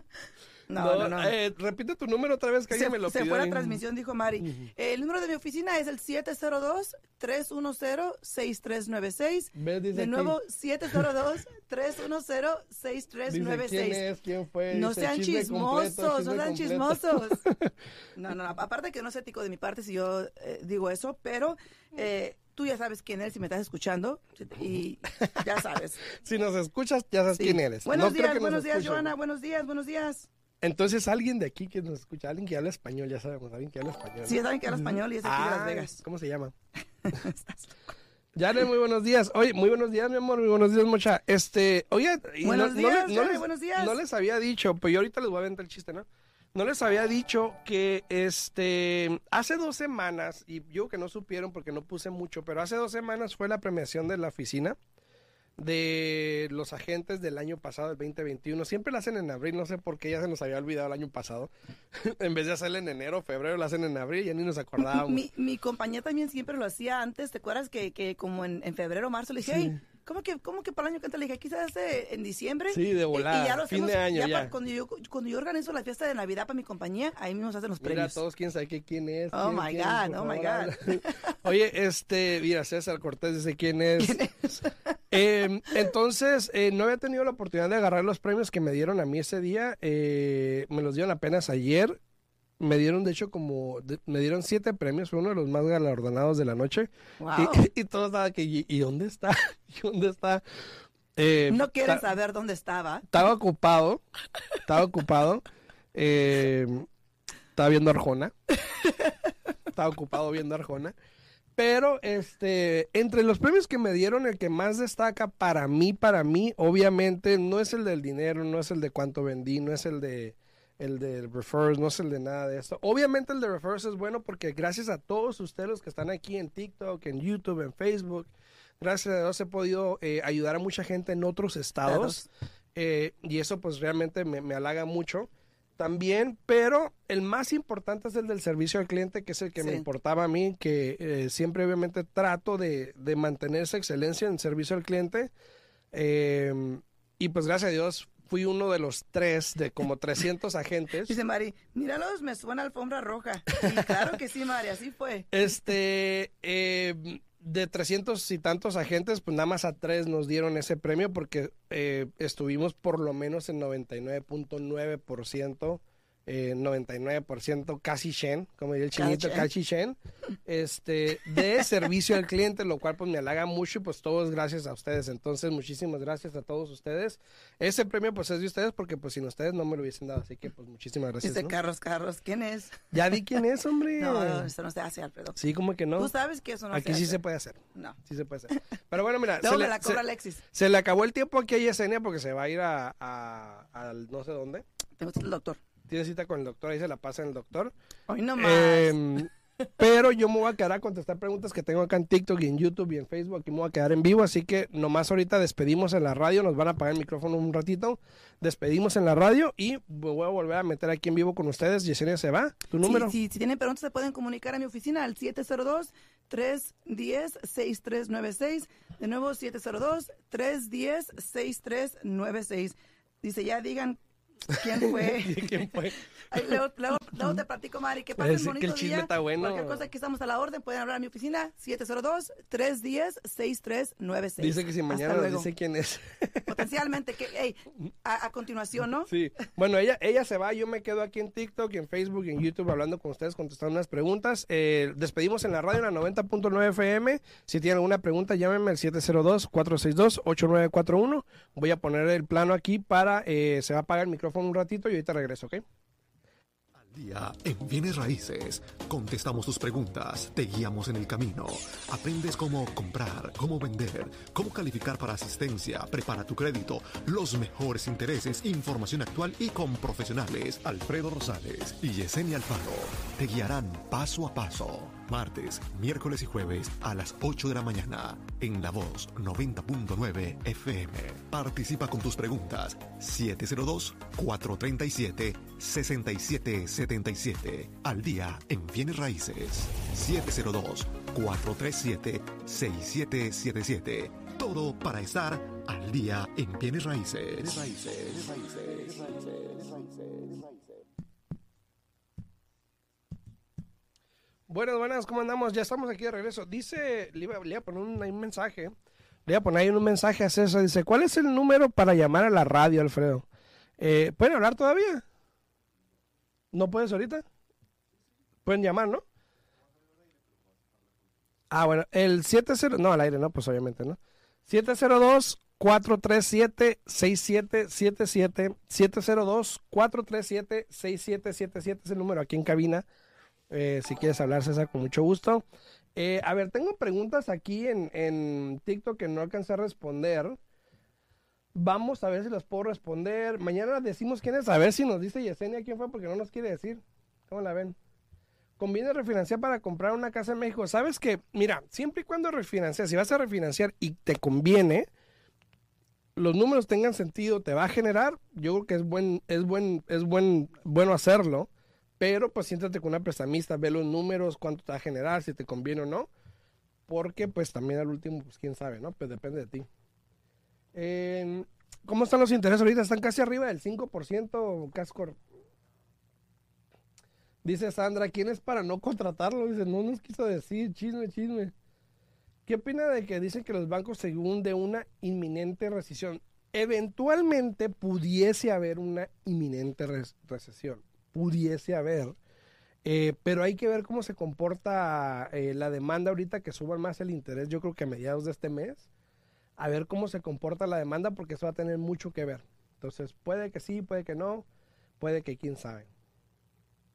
No, no, no. eh, repite tu número otra vez que Se, alguien me lo se pidió. fue la transmisión, dijo Mari. El número de mi oficina es el 702-310-6396. ¿Ves? Dice De nuevo, Dice quién 702-310-6396. es, quién fue. No sean chismosos, completo, no sean chismosos. No, no, aparte que no es ético de mi parte si yo eh, digo eso, pero eh, tú ya sabes quién eres si me estás escuchando y ya sabes. Si nos escuchas, ya sabes Sí. quién eres. Buenos No días, buenos días, escuchen. Joana, buenos días, buenos días. Entonces, alguien de aquí que nos escucha, alguien que habla español, ya sabemos, alguien que habla español. Sí, ya saben que habla español y es aquí de Las Vegas. ¿Cómo se llama? Yane, muy buenos días. Oye, muy buenos días, mi amor, muy buenos días, mucha. Este, oye, Buenos no, días, no, les, buenos días. no les había dicho, pues yo ahorita les voy a aventar el chiste, ¿no? No les había dicho que, este, hace dos semanas, y yo que no supieron porque no puse mucho, pero hace dos semanas fue la premiación de la oficina de los agentes del año pasado, el 2021. Siempre la hacen en abril, no sé por qué ya se nos había olvidado el año pasado. en vez de hacerla en enero, febrero, la hacen en abril, ya ni nos acordábamos. Mi, mi compañía también siempre lo hacía antes. ¿Te acuerdas que, que como en, en febrero, marzo le dije, Sí. hey, ¿cómo que, ¿cómo que para el año que entra? Le dije, hace en diciembre. Sí, de Y- volada, Y, ya lo fin de año, ya. para- cuando, yo, cuando yo organizo la fiesta de Navidad para mi compañía, ahí mismo se hacen los Mira, premios. todos quién sabe qué, quién es. Oh, quién- my quién, God, oh, my God. Oye, este, mira, César Cortés dice quién es. Eh, entonces, eh, no había tenido la oportunidad de agarrar los premios que me dieron a mí ese día. eh, me los dieron apenas ayer. Me dieron, de hecho, como, de- me dieron siete premios. Fue uno de los más galardonados de la noche. Wow. Y, y todo estaba que, ¿y, y dónde está? ¿Y dónde está? Eh, no quieren saber dónde estaba. estaba ocupado, estaba ocupado, eh, estaba viendo Arjona, estaba ocupado viendo Arjona, Pero este, entre los premios que me dieron, el que más destaca para mí, para mí, obviamente, no es el del dinero, no es el de cuánto vendí, no es el de el de refers, no es el de nada de esto. Obviamente el de refers es bueno porque gracias a todos ustedes los que están aquí en TikTok, en YouTube, en Facebook, gracias a Dios he podido eh, ayudar a mucha gente en otros estados. Eh, y eso pues realmente me, me halaga mucho también, pero el más importante es el del servicio al cliente, que es el que me importaba a mí, que eh, siempre obviamente trato de, de mantener esa excelencia en servicio al cliente. Eh, y pues gracias a Dios fui uno de los tres de como 300 agentes. Dice Mari, míralos, me suena alfombra roja. Y claro que sí, Mari, así fue. Este, eh, de 300 y tantos agentes, pues nada más a tres nos dieron ese premio porque eh, estuvimos por lo menos en 99.9%, eh, 99% casi Shen, como diría el chinito, casi Shen, este, de servicio al cliente, lo cual pues me halaga mucho y pues todo es gracias a ustedes. Entonces, muchísimas gracias a todos ustedes. Ese premio pues es de ustedes porque pues sin ustedes no me lo hubiesen dado, así que pues muchísimas gracias. Dice ¿no? Carlos, Carlos, ¿quién es? Ya di quién es, hombre. No, no, eso no se hace, Alfredo. Sí, como que no. Tú sabes que eso no Aquí se sí hace. se puede hacer. No. Sí se puede hacer. Pero bueno, mira, se le, la cobra se- Alexis. se le acabó el tiempo aquí a Yesenia porque se va a ir a, a- al no sé dónde. Tengo el doctor. Tiene cita con el doctor, ahí se la pasa en el doctor. Hoy no más. Em, pero yo me voy a quedar a contestar preguntas que tengo acá en TikTok y en YouTube y en Facebook. Aquí me voy a quedar en vivo, así que nomás ahorita despedimos en la radio. Nos van a apagar el micrófono un ratito. Despedimos en la radio y me voy a volver a meter aquí en vivo con ustedes. Yesenia se va. ¿Tu número? Sí, sí, si tienen preguntas se pueden comunicar a mi oficina al 702-310-6396. De nuevo, 702-310-6396. Dice, ya digan quién fue. ¿Quién fue? Luego, luego- luego te platico, Mari, que pasen que bonito el chisme día. está bueno. Cualquier cosa, aquí estamos a la orden. Pueden hablar a mi oficina, 702-310-6396. Dice que si mañana nos dice quién es. Potencialmente, que, hey, a, a continuación, ¿no? Sí. Bueno, ella, ella se va, yo me quedo aquí en TikTok, en Facebook, en YouTube hablando con ustedes, contestando unas preguntas. Eh, despedimos en la radio en la 90.9 FM. Si tienen alguna pregunta, llámenme al 702-462-8941. Voy a poner el plano aquí para, eh, se va a apagar el micrófono un ratito y ahorita regreso, ¿ok? Al día en bienes raíces, contestamos tus preguntas, te guiamos en el camino, aprendes cómo comprar, cómo vender, cómo calificar para asistencia, prepara tu crédito, los mejores intereses, información actual y con profesionales. Alfredo Rosales y Yesenia Alfaro te guiarán paso a paso. Martes, miércoles y jueves a las 8 de la mañana en La Voz 90.9 FM. Participa con tus preguntas 702-437-6777. Al día en bienes raíces 702-437-6777. Todo para estar al día en bienes raíces. Buenas, buenas, ¿cómo andamos? Ya estamos aquí de regreso. Dice, le iba, le iba a poner un, mensaje. Le iba a poner ahí un mensaje a César. Dice, ¿cuál es el número para llamar a la radio, Alfredo? Eh, ¿Pueden hablar todavía? ¿No puedes ahorita? Pueden llamar, ¿no? Ah, bueno, el 70... No, al aire, no, pues obviamente, ¿no? 702-437-6777. 702-437-6777 es el número aquí en cabina. Eh, si quieres hablar, César, con mucho gusto. Eh, a ver, tengo preguntas aquí en, en TikTok que no alcancé a responder. Vamos a ver si las puedo responder. Mañana decimos quién es. A ver si nos dice Yesenia quién fue porque no nos quiere decir. ¿Cómo la ven? Conviene refinanciar para comprar una casa en México. Sabes que, mira, siempre y cuando refinancias, si vas a refinanciar y te conviene, los números tengan sentido, te va a generar, yo creo que es buen, es buen, es buen, bueno hacerlo, pero pues siéntate con una prestamista, ve los números, cuánto te va a generar, si te conviene o no, porque pues también al último, pues quién sabe, ¿no? Pues depende de ti. Eh, ¿Cómo están los intereses ahorita? Están casi arriba del 5%, Cascor. Dice Sandra, ¿quién es para no contratarlo? Dice, no nos quiso decir, chisme, chisme. ¿Qué opina de que dicen que los bancos se de una inminente recesión? Eventualmente pudiese haber una inminente recesión, pudiese haber, Eh, pero hay que ver cómo se comporta eh, la demanda ahorita que suban más el interés, yo creo que a mediados de este mes, a ver cómo se comporta la demanda porque eso va a tener mucho que ver. Entonces puede que sí, puede que no, puede que quién sabe.